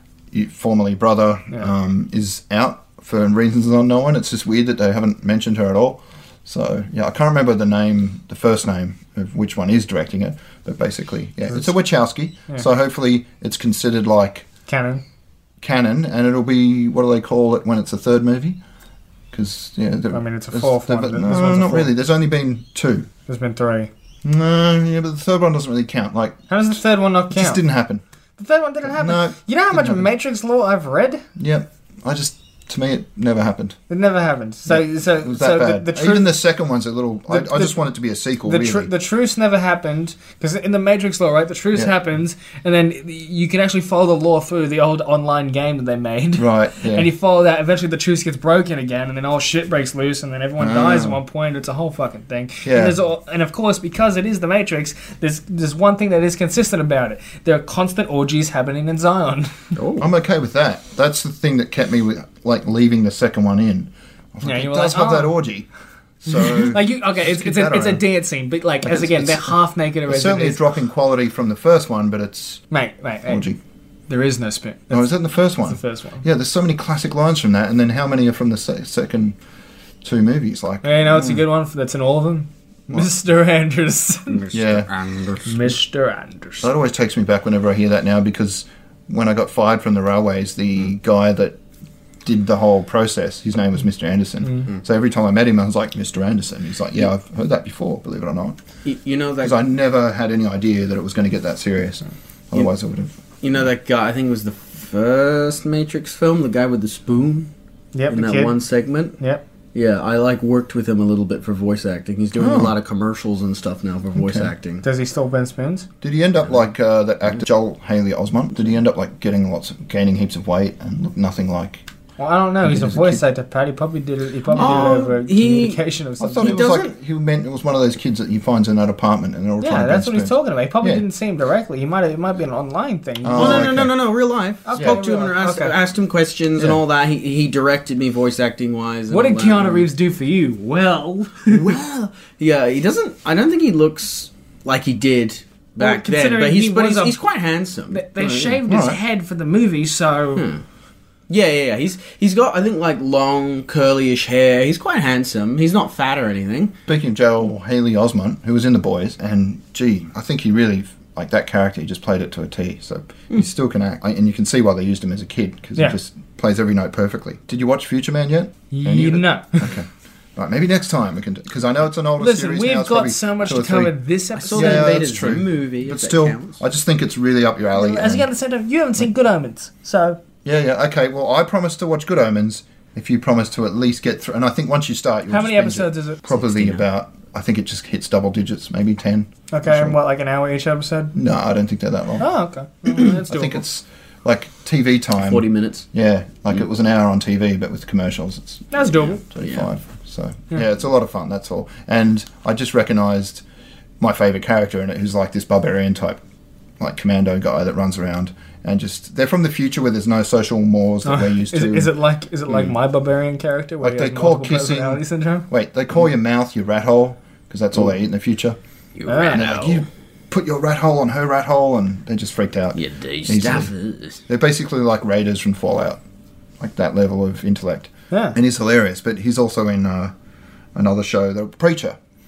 y- formerly brother, Yeah. um, is out for reasons unknown. It's just weird that they haven't mentioned her at all. So yeah, I can't remember the name, the first name of which one is directing it, but basically, yeah, it's a Wachowski. So hopefully, it's considered like Canon. canon, and it'll be what do they call it when it's a third movie? Because yeah, there- I mean, it's a there's- fourth there- one, but No, this one's a not fourth. really. There's only been two. There's been three. No, yeah, but the third one doesn't really count. Like, How does the third one not it just count? didn't happen. the third one didn't happen. No, you know how didn't much happen. Matrix lore I've read? Yep. I just to me it never happened. It never happened. So, so, It was that so the, bad. the truth. Even the second one's a little. I, The- I the- just want it to be a sequel. the, really. tru- the truce never happened because in the Matrix law, right? The truce Yeah. happens, and then you can actually follow the law through the old online game that they made. right. Yeah. And you follow that. Eventually, the truce gets broken again, and then all shit breaks loose, and then everyone Ah. dies at one point. It's a whole fucking thing. Yeah. And, there's all, and of course, because it is the Matrix, there's there's one thing that is consistent about it. There are constant orgies happening in Zion. I'm okay with that. That's the thing that kept me with like leaving the second one in. I was Yeah, like, you it were does like, have that "Oh." orgy. So like you, okay, it's keep it's a, that it's a around. dance scene, but like, as it's- again, they're it's- half naked. it's certainly a Mate, drop in quality from the first one, but it's mate, mate, orgy. there is no spin. Oh, is that in the first one? the first one. Yeah, there's so many classic lines from that, and then how many are from the se- second two movies? Like, Yeah, you know, it's a good one. For, that's in all of them. Mr. Anderson. yeah. Mr. That Anderson. always takes me back whenever I hear that now because when I got fired from the railways, the guy that did the whole process, his name was Mr. Anderson. Mm-hmm. So every time I met him, I was like, Mr. Anderson. He's like, Yeah, I've heard that before, believe it or not. Y- You know that Because I never had any idea that it was going to get that serious. Otherwise, I would have. you know that guy. I think it was the first Matrix film, the guy with the spoon Yep, in the that kid. one segment. Yep. Yeah, I like worked with him a little bit for voice acting. He's doing Oh. a lot of commercials and stuff now for voice Okay. acting. Does he still bend spoons? Did he end up like uh, that actor Joel Haley Osmond? Did he end up like getting lots of, gaining heaps of weight and look nothing like? Well, I don't know. He's a He's a voice kid. actor, Pat. He probably did it. He probably Oh, did it over he- communication or I something. thought he, He was like doesn't- he meant it was one of those kids that you find in that apartment and they're all trying yeah, to that's bend what spoons. he's talking about. He probably Yeah. didn't see him directly. He might. Have, it might be an online thing. Oh, Oh, no, no, okay. no, no, no, real life. I Okay. spoke to him and Yeah, real asked, life. Okay. asked him questions and Yeah. all that. He, he directed me voice acting wise. what did Keanu Reeves do for you? Well, well, yeah, he doesn't. I don't think he looks like he did back Well, then, but considering he's he but was he's, a- he's quite handsome. Oh, they, they Right. shaved his Alright. head for the movie, so Hmm. Yeah, yeah, yeah. He's he's got I think like long curlyish hair. He's quite handsome. He's not fat or anything. Speaking of Joel Haley Osmond, who was in The Boys, and gee, I think he really like that character. He just played it to a T, so he still can act, and you can see why they used him as a kid because Hmm. Yeah. he just plays every note perfectly. Did you watch Future Man yet? Any you of it? know. Okay. Right, maybe next time we can do because I know it's an older Listen, series. now, we've it's probably got so much two to or three. cover this saw episode. Yeah, the Invader that's true. Zim movie. But if that still, counts. I just think it's really up your alley. As and- again, at the same time, you haven't seen Good Omens, so yeah, yeah, okay. Well, I promise to watch Good Omens if you promise to at least get through. And I think once you start, you'll how just many binge episodes is it? It. Probably about. I think it just hits double digits, maybe ten. Okay, and what, like an hour each episode? No, I don't think they're that long. Oh, okay. Well, that's I think doable. it's like TV time. forty minutes. Yeah, like it was an hour on TV, but with commercials, it's That's doable. 25. So, yeah. it's a lot of fun, that's all. And I just recognised my favourite character in it, who's like this barbarian type, like commando guy that runs around. And just, they're from the future where there's no social mores that we're used Oh, is, to. it, is it like is it like my barbarian character? Where Like he they has call multiple kissing- personality syndrome. Wait, they call your mouth your rat hole, because that's all they eat in the future. You Ah. And they're like, you put your rat hole on her rat hole, and they're just freaked out. You do Easily. stuff. They're basically like raiders from Fallout, like that level of intellect. Yeah. and he's hilarious. But he's also in uh, another show, The Preacher,